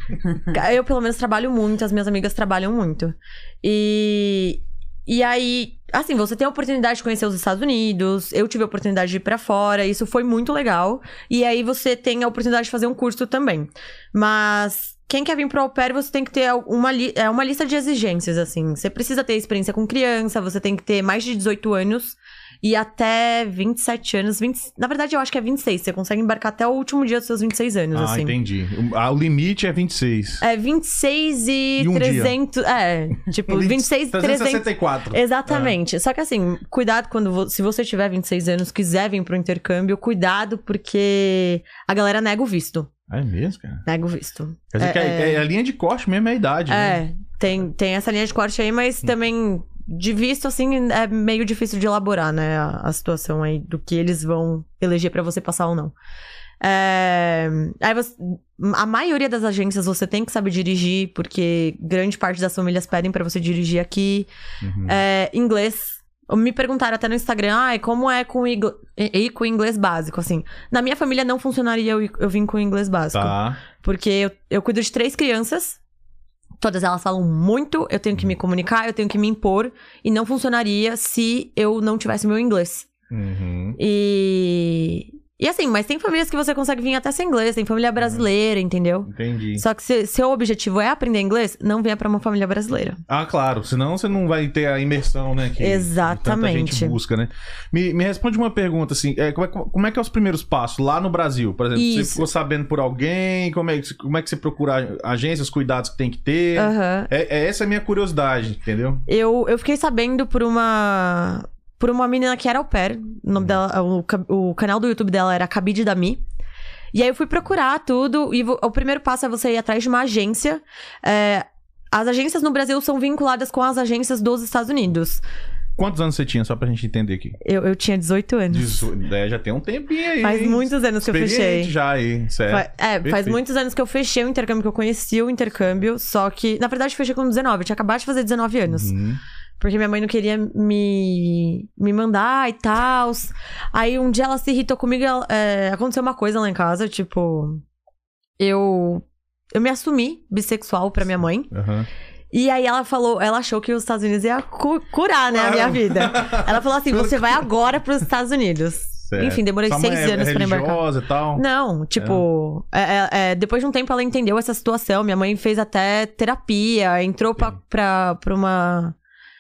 eu, pelo menos, trabalho muito, as minhas amigas trabalham muito. E. E aí, assim, você tem a oportunidade de conhecer os Estados Unidos, eu tive a oportunidade de ir pra fora, isso foi muito legal. E aí você tem a oportunidade de fazer um curso também. Mas quem quer vir pro au pair, você tem que ter uma, li- é uma lista de exigências, assim. Você precisa ter experiência com criança, você tem que ter mais de 18 anos e até 27 anos. 20 Na verdade, eu acho que é 26. Você consegue embarcar até o último dia dos seus 26 anos, Ah, assim. entendi. O, ah, o limite é 26. É 26 e, E um dia. 300. É, tipo, 26 e 300. 364. Exatamente. Só que assim, cuidado quando. vo- Se você tiver 26 anos, quiser vir pro intercâmbio, cuidado porque a galera nega o visto. É mesmo, cara? Nega o visto. Quer dizer É, que é, é a linha de corte mesmo é a idade, né? É, tem, tem essa linha de corte aí, mas também de visto, assim, é meio difícil de elaborar, né? A, a situação aí do que eles vão eleger pra você passar ou não. É, aí você- a maioria das agências você tem que saber dirigir, porque grande parte das famílias pedem pra você dirigir aqui. Uhum. É, inglês. Me perguntaram até no Instagram, ai, como é com igl- e- e com inglês básico, assim. Na minha família não funcionaria eu, ir- eu vim com inglês básico. Tá. Porque eu, eu cuido de três crianças. Todas elas falam muito, eu tenho que me comunicar, eu tenho que me impor. E não funcionaria se eu não tivesse meu inglês. Uhum. E. E assim, mas tem famílias que você consegue vir até sem inglês, tem família brasileira, entendeu? Entendi. Só que se seu objetivo é aprender inglês, não venha pra uma família brasileira. Ah, claro, senão você não vai ter a imersão, né? Que Exatamente. Tanta gente busca, né? Me, me responde uma pergunta, assim, é, como, é, como é que é os primeiros passos lá no Brasil? Por exemplo, você Isso. ficou sabendo por alguém? Como é, que- como é que você procura agências, os cuidados que tem que ter? Aham. É, é- essa é a minha curiosidade, entendeu? Eu, eu fiquei sabendo por uma. Por uma menina que era au pair. O, Uhum. nome dela, o, ca- o canal do YouTube dela era Cabide da Mi. E aí eu fui procurar tudo. E vo- o primeiro passo é você ir atrás de uma agência. É, as agências no Brasil são vinculadas com as agências dos Estados Unidos. Quantos anos você tinha, só pra gente entender aqui? Eu, eu tinha 18 anos. Dezo- é, já tem um tempinho aí. Faz hein? muitos anos que eu Experiente fechei. já aí, certo. Fa- É, faz perfeito. muitos anos que eu fechei o intercâmbio, que eu conheci o intercâmbio, só que, na verdade, eu fechei com 19, eu tinha acabado de fazer 19 anos. Uhum. Porque minha mãe não queria me, me mandar e tal. Aí um dia ela se irritou comigo. ela- é, aconteceu uma coisa lá em casa, tipo. Eu. Eu me assumi bissexual pra minha mãe. Aham. E aí ela falou, ela achou que os Estados Unidos ia cu- curar, né, a minha Claro. vida. Ela falou assim: você vai agora pros Estados Unidos. Certo. Enfim, demorei Sua mãe seis é anos pra embarcar. religiosa e tal. Não, tipo, é- é- é, depois de um tempo ela entendeu essa situação. Minha mãe fez até terapia, entrou pra, Sim. pra, pra uma.